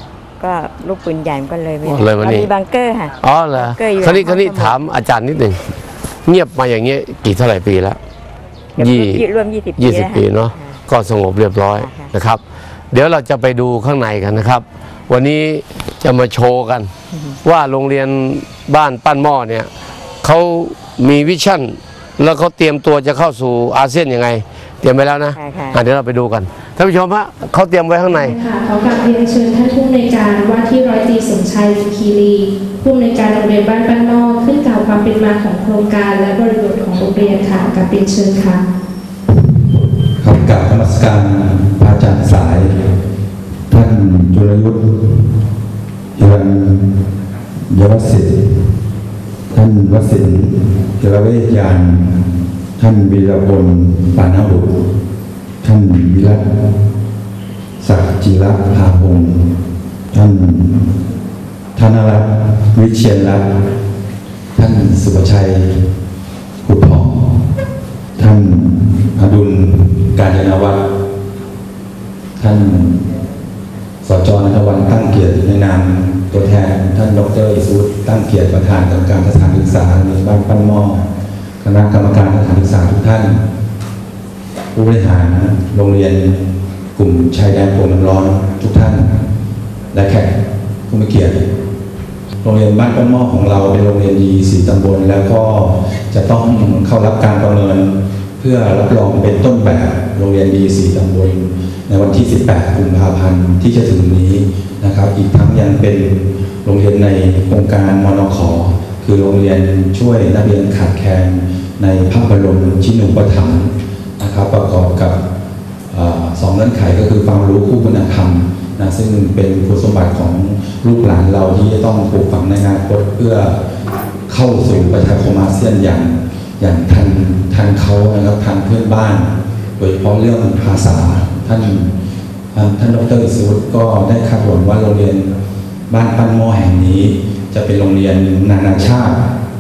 ก็ลูกปืนใหญ่มันก็เลยไม่เลยมานี่ มีบังเกอร์ค่ะ อ๋อเหรอก็อยู่คราวนี้หลังคราวนี้ห้องสมุดถามอาจารย์นิดหนึ่งเงียบมาอย่างเงี้ยกี่เท่าไหร่ปีแล้วเกือบยี่รวมยี่สิบปียี่แล้วสิบค่ะ ปีเนาะก็สงบเรียบร้อยค่ะ นะครับ เดี๋ยวเราจะไปดูข้างในกันนะครับ วันนี้จะมาโชว์กัน ว่าโรงเรียนบ้านปั้นหม้อเนี่ยเขามีวิชั่น แล้วเขาเตรียมตัวจะเข้าสู่อาเซียนยังไง เตรียมไปแล้วนะค่ะค่ะอะเดี๋ยวเราไปดูกันท่านผู้ชมฮะเขาเตรียมไว้ข้างในค่ะขอกราบเรียนเชิญท่านผู้อำนวยการว่าที่ร้อยตรีสมชัยคีรีผู้อำนวยการโรงเรียนบ้านบ้านนอกขึ้นกล่าวความเป็นมาของโครงการและบริบทของโรงเรียนค่ะกับเรียนเชิญค่ะครับกราบนมัสการพระอาจารย์สายท่ ดุลยุทธ์ฮิรันยวสิทธิ์ท่านวสินทร์เจรเวชยานท่านวีรพลปานาบุตรท่านวิรัตศักดิ์จิระภาพงท่านธนรัตน์วิเชียนรัตน์ท่านสุภชัยขุดทอง ท่านอดุลการยานวัฒน์ท่าน สจนัทวันตั้งเกียรติในนามตัวแทนท่านดรอิสุทธตั้งเกียรติประธานกรรมการสถานศึกษาในบ้านปั้นหม้อคณะกรรมการสถานศึกษาทุกท่าน ผู้บริหารโรงเรียนกลุ่มชายแดนโป่งน้ำร้อนทุกท่าน และแขกผู้มีเกียรติโรงเรียนบ้านต้นหม้อของเราเป็นโรงเรียนดีสีตำบลแล้วก็จะต้องเข้ารับการประเมิน เพื่อรับรองเป็นต้นแบบโรงเรียนดีสีตำบล ในวันที่ 18 กุมภาพันธ์ที่จะถึงนี้นะครับ อีกทั้งยังเป็นโรงเรียนในโครงการมนขคือโรงเรียนช่วยนักเรียนขาดแคลนในพระบรมชินูปถัมภ์นะครับ ประกอบกับอสองเงื่อนไขก็คือความรู้คู่คุณธรรมนะซึ่งเป็นคุณสมบัติของลูกหลานเราที่จะต้องปลูกฝังในอนาคตเพื่อเข้าสู่ประชาคมอาเซียนอย่างอย่างทันทันเขานะครับทันเพื่อนบ้าน โดยเฉพาะเรื่องภาษาท่านท่านดรอิสุฒิก็ได้คาดหวังว่าโรงเรียนบ้านปั้นหม้อแห่งนี้ จะเป็นโรงเรียนนานาชาติ